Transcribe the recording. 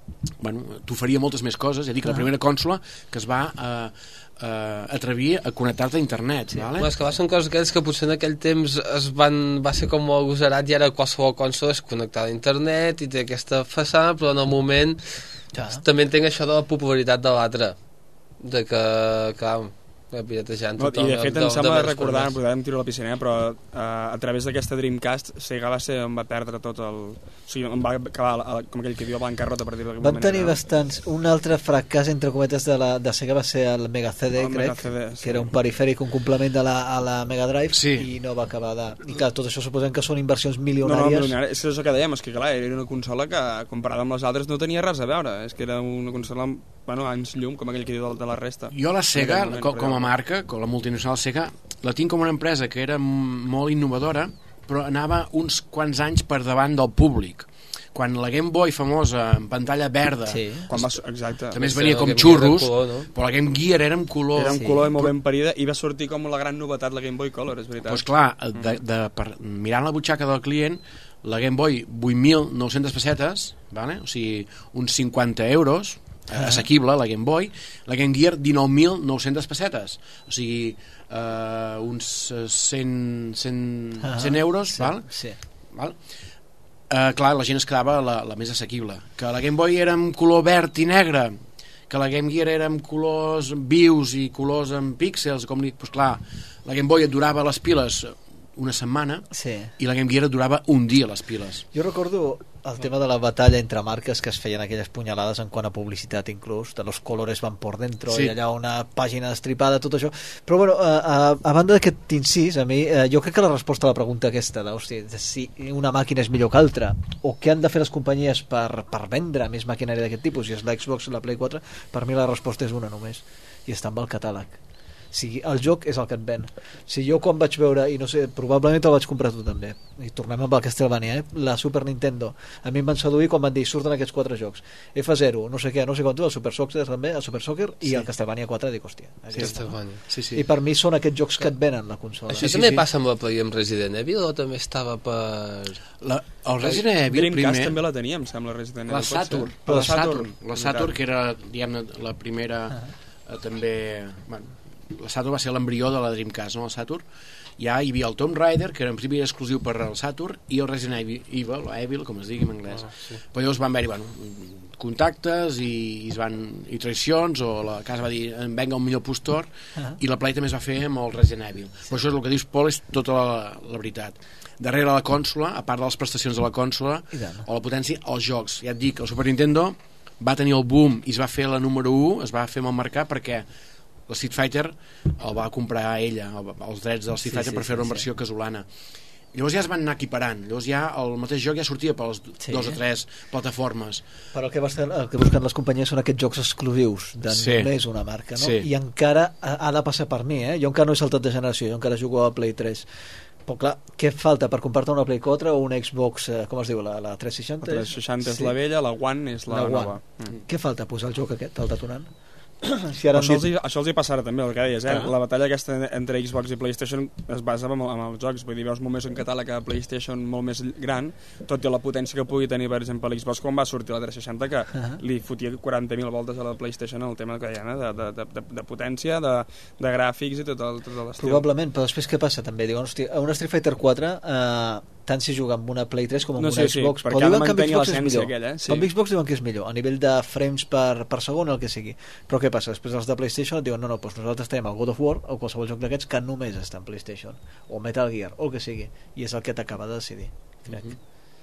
bueno, t'oferia moltes més coses, ja dic, la primera consola que es va eh, eh, atrevir a connectar-te a internet, sí. vale? Però és que va ser coses aquelles que potser en aquell temps es van, va ser com molt agosarat i ara qualsevol consola és connectada a internet i té aquesta façana, però en el moment Ja. també entenc això de la popularitat de l'altre de que, clar, piratejant No, I tothom de fet em de- sembla de recordar, més. podem tiro a la piscina, eh, però uh, a través d'aquesta Dreamcast Sega va ser on va perdre tot el... O sigui, on va acabar, a la, com aquell que diu, a bancarrota per dir-ho d'alguna Van manera. tenir bastants... Un altre fracàs, entre cometes, de, la, de Sega va ser el Mega CD, El crec, Mega CD, sí. que era un perifèric, un complement de la, a la Mega Drive, Sí. i no va acabar de... I clar, tot això suposem que són inversions No, no, milionàries. milionari. és el que dèiem, és que clar, era una consola que comparada amb les altres no tenia res a veure, és que era una consola bueno, anys llum, com aquell que diu de, la resta. Jo la Sega, moment, com, com a però- marca, com la multinacional Sega, la tinc com una empresa que era molt innovadora, però anava uns quants anys per davant del públic. Quan la Game Boy famosa, en pantalla verda, Sí. Quan va, exacte. també es venia la com Game Gear era xurros, color, no? però la Game Gear era en color. Era un Sí. color molt ben parida i va sortir com la gran novetat la Game Boy Color, és veritat. Doncs clar, de, de, per, mirant la butxaca del client, la Game Boy 8.900 pessetes, vale? o sigui, uns 50 euros, ah. assequible, la Game Boy, la Game Gear 19.900 pessetes, o sigui, eh, uns eh, 100, 100, Ah, 100 euros, sí, val? Sí. val? Eh, clar, la gent es quedava la, la més assequible. Que la Game Boy era en color verd i negre, que la Game Gear era amb colors vius i colors amb píxels, com li... Pues clar, la Game Boy et durava les piles una setmana sí. i la Game Gear durava un dia les piles. Jo recordo el tema de la batalla entre marques que es feien aquelles punyalades en quant a publicitat inclús, de los colores van por dentro Sí. i allà una pàgina estripada, tot això. Però bueno, a, a, a banda d'aquest incís, a mi, eh, jo crec que la resposta a la pregunta aquesta, de, hosti, de si una màquina és millor que altra, o què han de fer les companyies per, per vendre més maquinària d'aquest tipus, si és l'Xbox o la Play 4, per mi la resposta és una només, i està amb el catàleg. Sigui, el joc és el que et ven. Si jo quan vaig veure, i no sé, probablement te'l vaig comprar tu també, i tornem amb el Castlevania, eh? la Super Nintendo, a mi em van seduir quan van dir, surten aquests quatre jocs, F0, no sé què, no sé quant, el Super Soccer també, el Super Soccer, i Sí. el Castlevania 4, dic, hòstia. aquest, Castlevania. Sí, I per mi són aquests jocs que et venen la consola. Això sí, també sí. passa amb la Play amb Resident Evil o també estava per... La, el Resident Evil Dreamcast primer... també la teníem, sembla, Resident Evil. La pot ser? Saturn, la Saturn, la. Saturn que era diguem la primera eh, també bueno, la Saturn va ser l'embrió de la Dreamcast no? la Saturn, ja hi havia el Tomb Raider que era en principi exclusiu per al Saturn i el Resident Evil, o Evil com es digui en anglès Ah, sí. però llavors van haver-hi bueno, contactes i, i, es van, i traicions o la casa va dir "En venga un millor postor Ah. i la Play també es va fer amb el Resident Evil però això és el que dius Pol és tota la, la veritat darrere la consola, a part de les prestacions de la consola o la potència, els jocs ja et dic, el Super Nintendo va tenir el boom i es va fer la número 1 es va fer amb el mercat perquè la Street Fighter el va comprar ella el- els drets del Street Sí, Fighter sí, per fer sí, una sí. versió casolana llavors ja es van anar equiparant llavors ja el mateix joc ja sortia per les Sí. dos o tres plataformes Però el que, busquen, el que busquen les companyies són aquests jocs exclusius de Sí. només una marca, no? Sí. I encara ha, ha de passar per mi, eh? Jo encara no he saltat de generació, jo encara jugo a Play 3. Però clar, què falta per comprar-te una Play 4 o una Xbox, eh, com es diu, la, la 360? La 360 és la vella, la One és la, La One. nova. Mm. Què falta? Posar el joc aquest, el detonant? si ara Això els, hi, això els hi passarà també, el que deies, eh? Clar. La batalla aquesta entre Xbox i PlayStation es basa en, en els jocs, vull dir, veus molt més un catàleg a PlayStation molt més gran, tot i la potència que pugui tenir, per exemple, l'Xbox quan va sortir la 360, que Ahà. li fotia 40.000 voltes a la PlayStation el tema que deien, eh? de, de, de, de, potència, de, de gràfics i tot el, tot l'estil. Probablement, però després què passa també? Diuen, hosti, a una Street Fighter 4 eh, tant si juga amb una Play 3 com amb No, una sí, sí, Xbox. perquè però diuen que amb Xbox és millor. aquella, eh? Sí. Amb Xbox diuen que és millor a nivell de frames per, per segon o el que sigui. Però què passa? Després els de PlayStation et diuen no, no, doncs nosaltres tenim el God of War o qualsevol joc d'aquests que només està en PlayStation o Metal Gear o el que sigui i és el que t'acaba de decidir crec. Mhm.